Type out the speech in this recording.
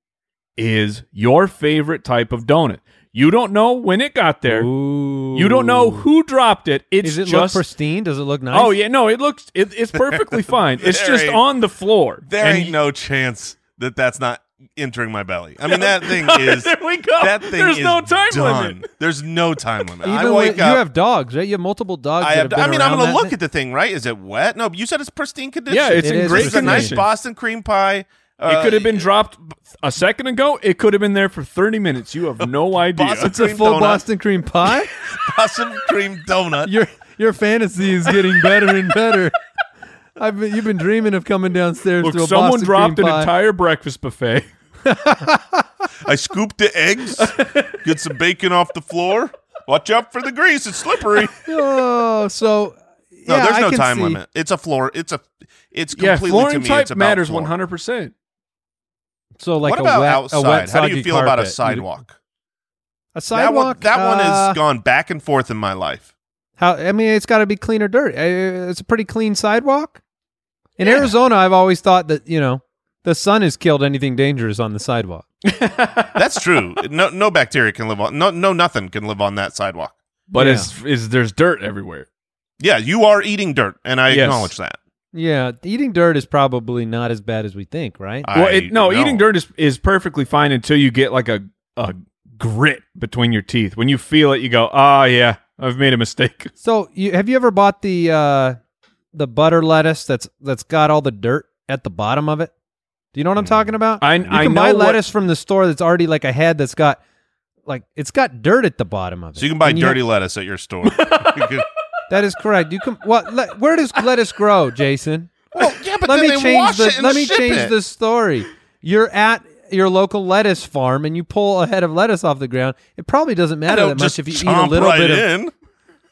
is your favorite type of donut. You don't know when it got there. Ooh. You don't know who dropped it. It's Is it just look pristine? Does it look nice? Oh yeah, no, it looks it, it's perfectly fine. It's There just ain't- on the floor. There And ain't you- no chance that that's not entering my belly. I mean that thing is there we go. that thing There's is no time done. limit. There's no time limit. Even I when- wake you up. have dogs, right? You have multiple dogs. I, that have, been I mean, I'm around gonna that look thing. at the thing, right? Is it wet? No, but you said it's pristine condition. Yeah, it's It in is great There's a nice condition. Boston cream pie. Uh, it could have been dropped a second ago. It could have been there for 30 minutes. You have no idea. Boston It's a cream full donut. Boston cream pie. Boston cream donut. your your fantasy is getting better and better. I've been, you've been dreaming of coming downstairs Look, to a someone Boston dropped cream an pie. entire breakfast buffet. I scoop the eggs, get some bacon off the floor. Watch out for the grease; it's slippery. Oh, so No, yeah, there's I no can time see. limit. It's a floor. It's a. It's yeah, completely to flooring me. type it's about matters floor. 100%. So like what a about wet, outside? a wet How do you soggy feel about a carpet. You- sidewalk? A sidewalk. That one, that one uh, has gone back and forth in my life. How I mean, it's got to be clean or dirty. Uh, It's a pretty clean sidewalk. In Arizona, I've always thought that you know the sun has killed anything dangerous on the sidewalk. That's true. no, no bacteria can live on. No, no, nothing can live on that sidewalk. But Yeah. it's, it's, there's dirt everywhere. Yeah, you are eating dirt, and I Yes. acknowledge that. Yeah, eating dirt is probably not as bad as we think, right? I well, it, no, know. eating dirt is, is perfectly fine until you get like a, a grit between your teeth. When you feel it, you go, ah, yeah, I've made a mistake. So, you, have you ever bought the uh, the butter lettuce that's that's got all the dirt at the bottom of it? Do you know what Mm. I'm talking about? I, you I can know buy what- lettuce from the store that's already like a head that's got like it's got dirt at the bottom of it. So you can buy And dirty lettuce at your store. You could- have- that is correct. You can. What? le- where does lettuce grow, Jason? well, yeah, but let then me they change wash the it and let me ship change it. the story. You're at your local lettuce farm and you pull a head of lettuce off the ground. It probably doesn't I matter don't that just much if you eat a chomp little right bit of. in.